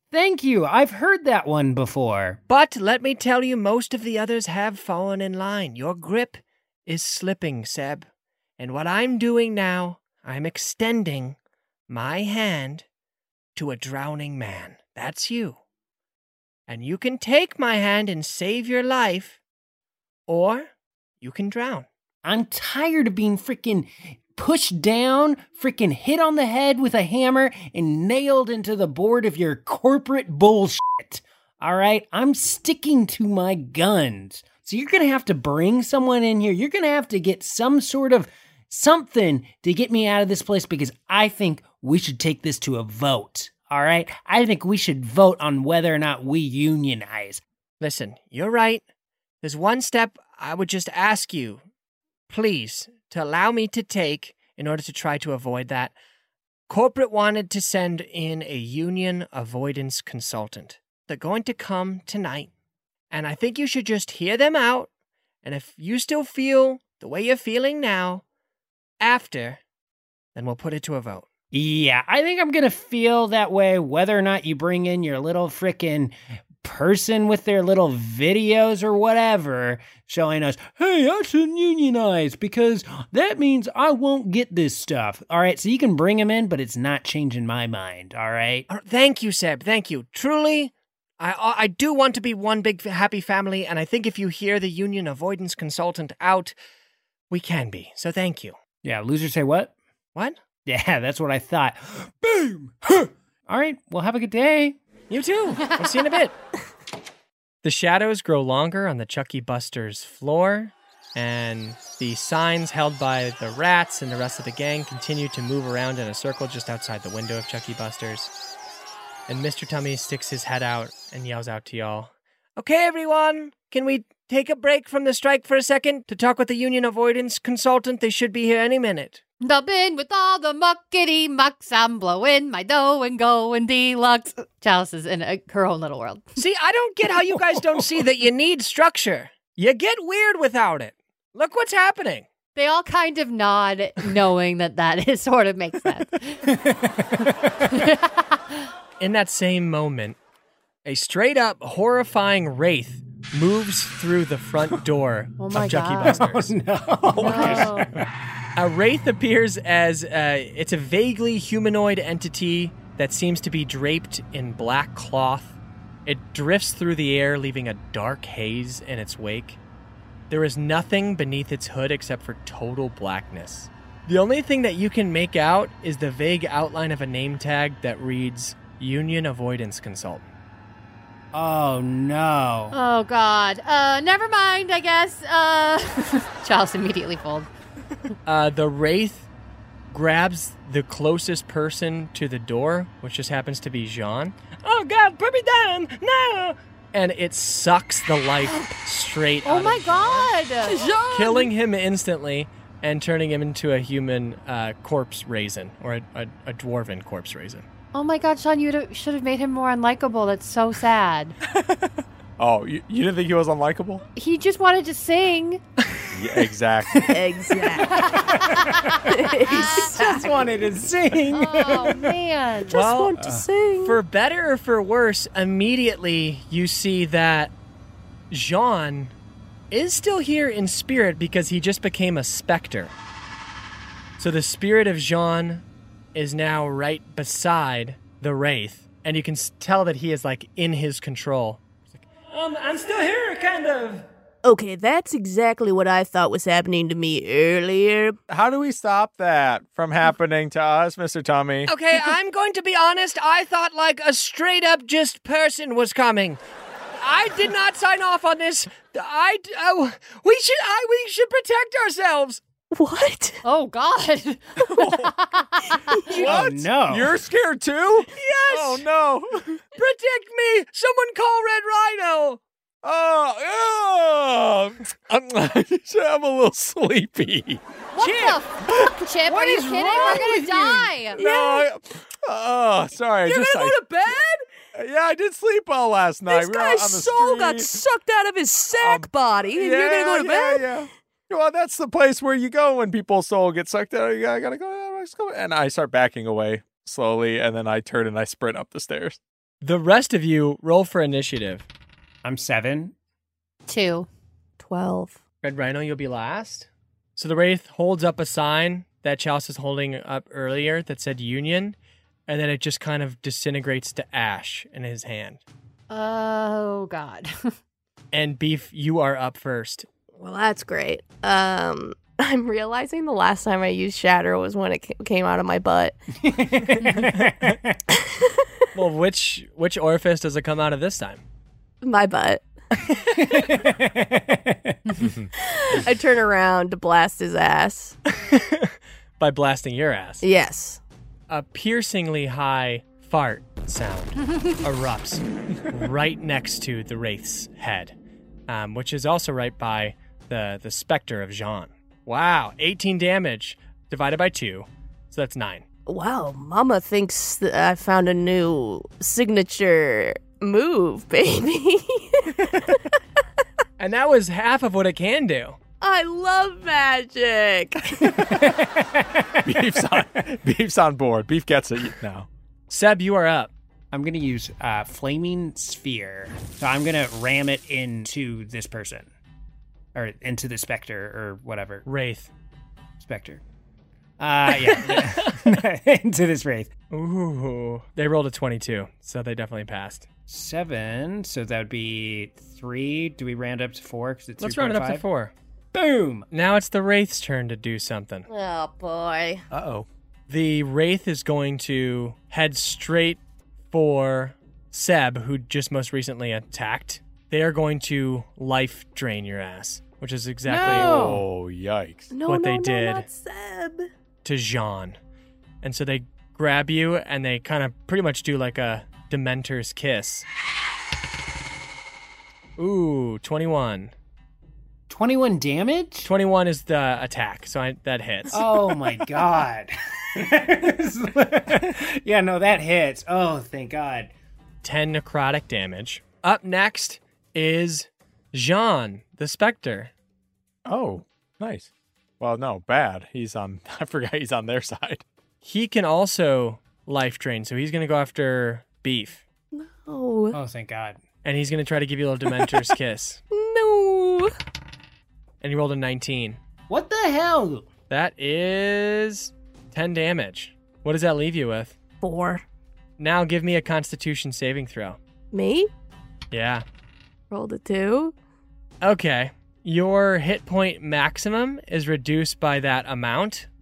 Thank you. I've heard that one before. But let me tell you, most of the others have fallen in line. Your grip is slipping, Seb. And what I'm doing now, I'm extending my hand to a drowning man. That's you. And you can take my hand and save your life, or you can drown. I'm tired of being freaking pushed down, freaking hit on the head with a hammer, and nailed into the board of your corporate bullshit. All right? I'm sticking to my guns. So you're going to have to bring someone in here. You're going to have to get some sort of something to get me out of this place because I think we should take this to a vote. All right? I think we should vote on whether or not we unionize. Listen, you're right. There's one step I would just ask you, please, to allow me to take in order to try to avoid that. Corporate wanted to send in a union avoidance consultant. They're going to come tonight, and I think you should just hear them out. And if you still feel the way you're feeling now, after, then we'll put it to a vote. Yeah, I think I'm gonna feel that way whether or not you bring in your little frickin' person with their little videos or whatever showing us, hey, I shouldn't unionize because that means I won't get this stuff. All right, so you can bring them in, but it's not changing my mind. All right. All uh, right, Thank you, Seb. Thank you. Truly, I I do want to be one big happy family, and I think if you hear the union avoidance consultant out, we can be. So thank you. Yeah, losers say what? What? Yeah, that's what I thought. Boom. Huh. All right, well, have a good day. You too. I'll see you in a bit. The shadows grow longer on the Chucky Busters floor, and the signs held by the rats and the rest of the gang continue to move around in a circle just outside the window of Chucky Busters. And Mr. Tummy sticks his head out and yells out to y'all Okay, everyone, can we take a break from the strike for a second to talk with the union avoidance consultant? They should be here any minute. Dumping with all the muckety mucks. I'm blowing my dough and going deluxe. Chalice is in a, her own little world. See, I don't get how you guys don't see that you need structure. You get weird without it. Look what's happening. They all kind of nod, knowing that that is sort of makes sense. In that same moment, a straight up horrifying wraith moves through the front door Oh my of Chucky God. Busters. Oh, no. A wraith appears as uh, it's a vaguely humanoid entity that seems to be draped in black cloth. It drifts through the air, leaving a dark haze in its wake. There is nothing beneath its hood except for total blackness. The only thing that you can make out is the vague outline of a name tag that reads Union Avoidance Consultant. Oh no. Oh God. Uh, never mind. I guess. Uh, Chalice immediately folds. Uh, the wraith grabs the closest person to the door, which just happens to be Jean. Oh God, put me down! No! And it sucks the life straight Oh my of Jean, God. killing him instantly and turning him into a human uh, corpse raisin or a, a, a dwarven corpse raisin. Oh my God, Sean, you should have made him more unlikable. That's so sad. Oh, you, you didn't think he was unlikable? He just wanted to sing. Yeah, exactly. Exactly. Just wanted to sing. Oh man. Just Well, want to sing. For better or for worse, immediately you see that Jean is still here in spirit because he just became a specter. So the spirit of Jean is now right beside the wraith, and you can tell that he is like in his control. Like, um, I'm still here, kind of. Okay, that's exactly what I thought was happening to me earlier. How do we stop that from happening to us, Mr. Tommy? Okay, I'm going to be honest. I thought like a straight up just person was coming. I did not sign off on this. I uh, we should I, we should protect ourselves. What? Oh God. Oh no! You're scared too? Yes. Oh no. Protect me. Someone call Red Rhino. Oh, oh. I'm, I'm a little sleepy. What the fuck, Chip? What Are you is kidding? wrong We're gonna with you? die. No, I, oh, sorry. I You're just, gonna I- go to bed? yeah, I did sleep well last night. This we were out guy's on the soul got street. sucked out of his sack um, body, and you're gonna go to yeah, bed? Yeah, yeah. Well, that's the place where you go when people's soul gets sucked out. You gotta, gotta go. Let's go. And I start backing away slowly, and then I turn and I sprint up the stairs. The rest of you roll for initiative. I'm seven. Two. Twelve. Red Rhino, you'll be last. So the Wraith holds up a sign that Chalice is holding up earlier that said Union, and then it just kind of disintegrates to ash in his hand. Oh God. And Beef, you are up first. Well, that's great. Um, I'm realizing the last time I used shatter was when it came out of my butt. Well, which which orifice does it come out of this time? My butt. I turn around to blast his ass. By blasting your ass. Yes. A piercingly high fart sound erupts right next to the Wraith's head, um, which is also right by the, the specter of Jean. Wow, 18 damage divided by 2, so that's 9. Wow, Mama thinks that I found a new signature move, baby. And that was half of what it can do. I love magic. Beef's on, Beef's on board. Beef gets it now. Seb, you are up. I'm gonna use uh, flaming sphere. So I'm gonna ram it into this person, or into the specter, or whatever Wraith. specter. Uh, yeah, yeah. into this wraith. Ooh. They rolled a 22, so they definitely passed. Seven. So that would be three. Do we round up to four? Because it's Let's round it up to 4. Boom. Now it's the Wraith's turn to do something. oh boy. Uh oh. The Wraith is going to head straight for Seb, who just most recently attacked. They are going to life drain your ass, which is exactly No. Oh, yikes. No, What no, they no, did. not Seb. to Jean. And so they grab you and they kind of pretty much do like a Dementor's kiss. Ooh, 21. 21 damage. 21 is the attack, so I, that hits. Oh my god. yeah, no, that hits. Oh, thank God. 10 necrotic damage. Up next is Jean, the Spectre. Oh, nice. Well, no, bad. He's on. I forgot he's on their side. He can also life drain, so he's going to go after Beef. No. Oh, thank God. And he's going to try to give you a little Dementor's kiss. no. And he rolled a 19. What the hell? That is 10 damage. What does that leave you with? Four. Now give me a constitution saving throw. Me? Yeah. Rolled a two. Okay. Your hit point maximum is reduced by that amount